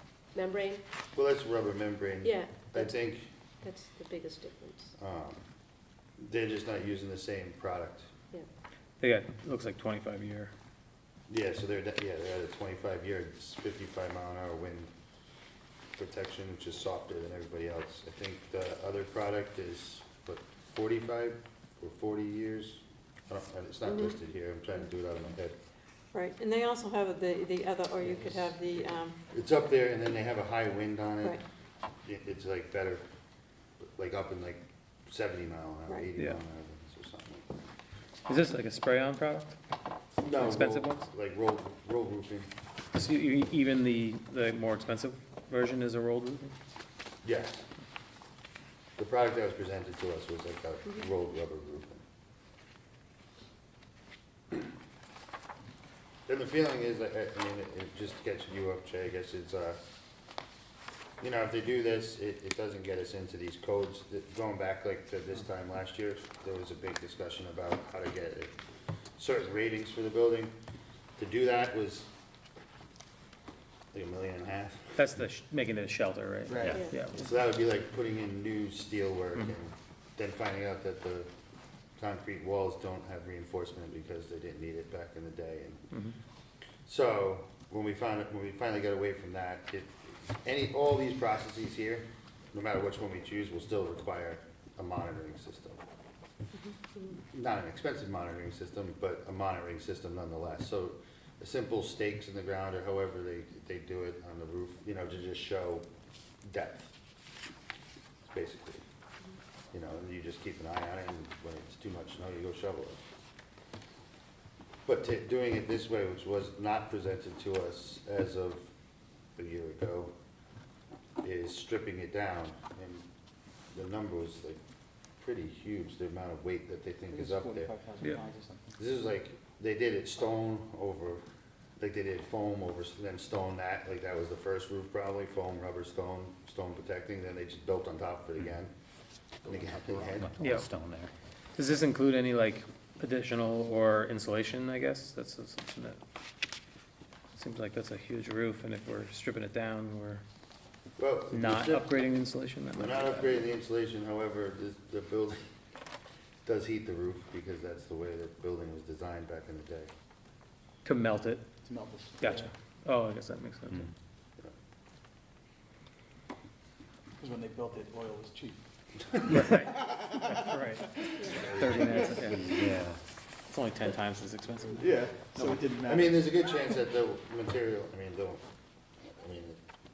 membrane, Mm-hmm. Well, that's rubber membrane. yeah, I that's, think that's the biggest difference. um, they're just not using the same product. They got, looks like twenty-five year. Yeah, so they're, de- yeah, they're at a twenty-five year, it's fifty-five mile an hour wind protection, which is softer than everybody else. I think the other product is, what, forty-five or forty years? I don't, it's not Mhm. listed here, I'm trying to do it out of my head. Right, and they also have the, the other, or you could have the, um, It's up there and then they have a high wind on it. right, It, it's like better, like up in like seventy mile an hour, Right. eighty Yeah. mile an hour winds or something like that. Is this like a spray-on product? No, Expensive roll- ones? Like roll, roll roofing, So you- e, even the, the more expensive version is a rolled roof? yes. The product that was presented to us was like a rolled rubber roofing. And the feeling is, that, I I mean, it- it just gets you up, Jay, I guess it's, uh, you know, if they do this, it, it doesn't get us into these codes. That- Going back like to this time last year, there was a big discussion about how to get it- certain ratings for the building. To do that was like a million and a half. That's the, sh- making it a shelter, right? Right. Yeah, So that would be like putting in new steel work and then finding out that the concrete walls don't have reinforcement because they didn't need it back in the day. And Mhm. So when we found, when we finally got away from that, it, any, all these processes here, no matter which one we choose, will still require a monitoring system. Not an expensive monitoring system, but a monitoring system nonetheless. So a simple stakes in the ground or however they, they do it on the roof, you know, to just show depth, basically. You know, and you just keep an eye on it, and when it's too much snow, you go shovel it. But to, doing it this way, which was not presented to us as of a year ago, is stripping it down, and the number was like pretty huge, the amount of weight that they think is up there. Yeah. This is like, they did it stone over, like they did foam over, s- then stone that, like that was the first roof probably, foam, rubber, stone, stone protecting, then they just built on top Hmm. of it again. And again, and again. Yeah. Stone there. Does this include any like additional or insulation, I guess? That's something that, seems like that's a huge roof, and if we're stripping it down, we're Well, not the- upgrading insulation that We're much. not upgrading the insulation, however, this, the building does heat the roof, because that's the way the building was designed back in the day. To melt it, To melt this. gotcha. Oh, I guess that makes sense. Mm. Because when they built it, oil was cheap. Right. Right, thirty minutes, yeah. Yeah, It's only ten times as expensive. Yeah. So it didn't matter. I mean, there's a good chance that the material, I mean, the, I mean,